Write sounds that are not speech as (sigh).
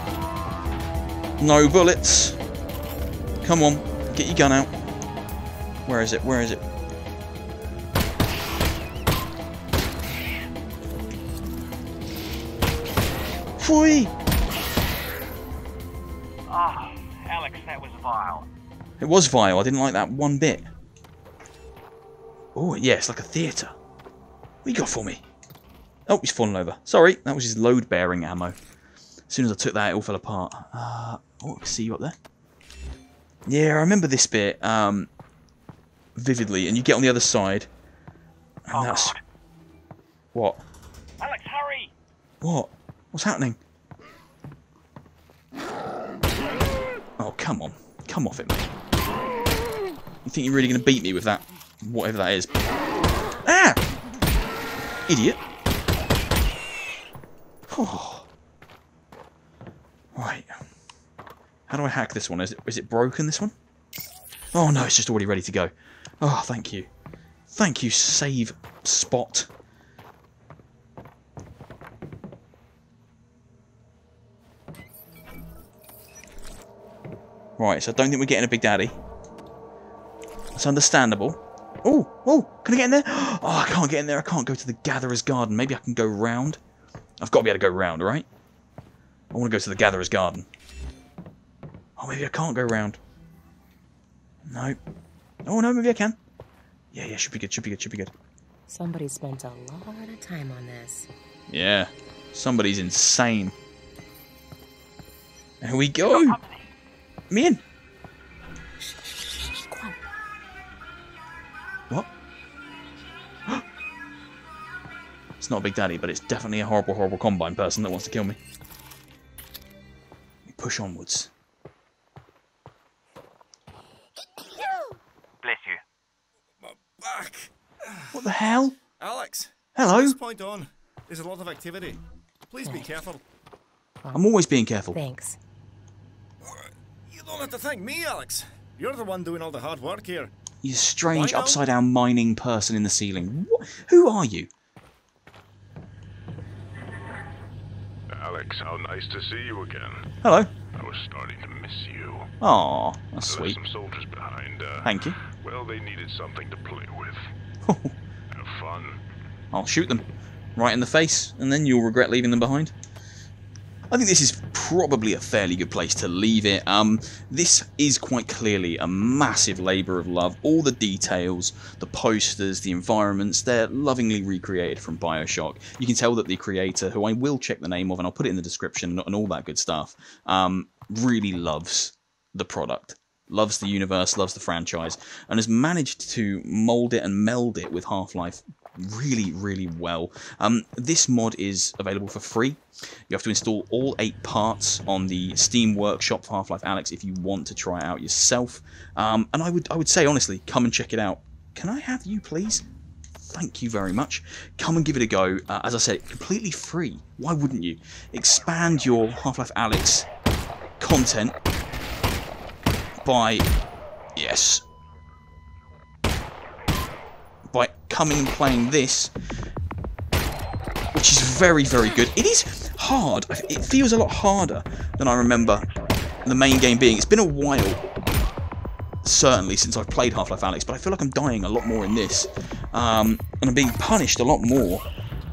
No bullets. Come on, get your gun out. Where is it? Where is it? Fui! Oh, ah, Alyx, that was vile. It was vile, I didn't like that one bit. Oh, yeah, it's like a theatre. What you got for me? Oh, he's fallen over. Sorry, that was his load-bearing ammo. As soon as I took that, it all fell apart. Uh, oh, I can see you up there. Yeah, I remember this bit um, vividly, and you get on the other side, and Oh, that's... God. What? Alyx, hurry! What? What's happening? Oh, come on. Come off it, mate. You think you're really going to beat me with that? Whatever that is. Ah! Idiot. Oh. (sighs) Right. How do I hack this one? Is it, is it broken, this one? Oh, no, it's just already ready to go. Oh, thank you. Thank you, save spot. Right, so I don't think we're getting a Big Daddy. That's understandable. Oh, oh, can I get in there? (gasps) Oh, I can't get in there. I can't go to the Gatherer's Garden. Maybe I can go round. I've got to be able to go round, right? I want to go to the Gatherer's Garden. Oh, maybe I can't go round. No. Oh, no, maybe I can. Yeah, yeah, should be good, should be good, should be good. Somebody spent a lot of time on this. Yeah, somebody's insane. Here we go. Me in. It's not a Big Daddy, but it's definitely a horrible, horrible Combine person that wants to kill me. We push onwards. Bless you. My Back! What the hell? Alyx! Hello? From this point on, there's a lot of activity. Please be careful. I'm always being careful. Thanks. You don't have to thank me, Alyx. You're the one doing all the hard work here. You strange upside down mining person in the ceiling. What? Who are you? Alyx, how nice to see you again. Hello. I was starting to miss you. Aw, that's Left sweet. some soldiers behind. Uh, Thank you. Well, they needed something to play with. (laughs) Have fun. I'll shoot them right in the face, and then you'll regret leaving them behind. I think this is probably a fairly good place to leave it. Um, this is quite clearly a massive labour of love. All the details, the posters, the environments, they're lovingly recreated from Bioshock. You can tell that the creator, who I will check the name of and I'll put it in the description and all that good stuff, um, really loves the product. Loves the universe, loves the franchise, and has managed to mould it and meld it with Half Life really, really well. Um, this mod is available for free. You have to install all eight parts on the Steam Workshop for Half-Life Alyx if you want to try it out yourself. Um, and I would, I would say honestly, come and check it out. Can I have you, please? Thank you very much. Come and give it a go. Uh, as I said, completely free. Why wouldn't you? Expand your Half-Life Alyx content by yes by coming and playing this, which is very, very good. It is hard. It feels a lot harder than I remember the main game being. It's been a while, certainly, since I've played Half-Life Alyx, but I feel like I'm dying a lot more in this. Um, and I'm being punished a lot more.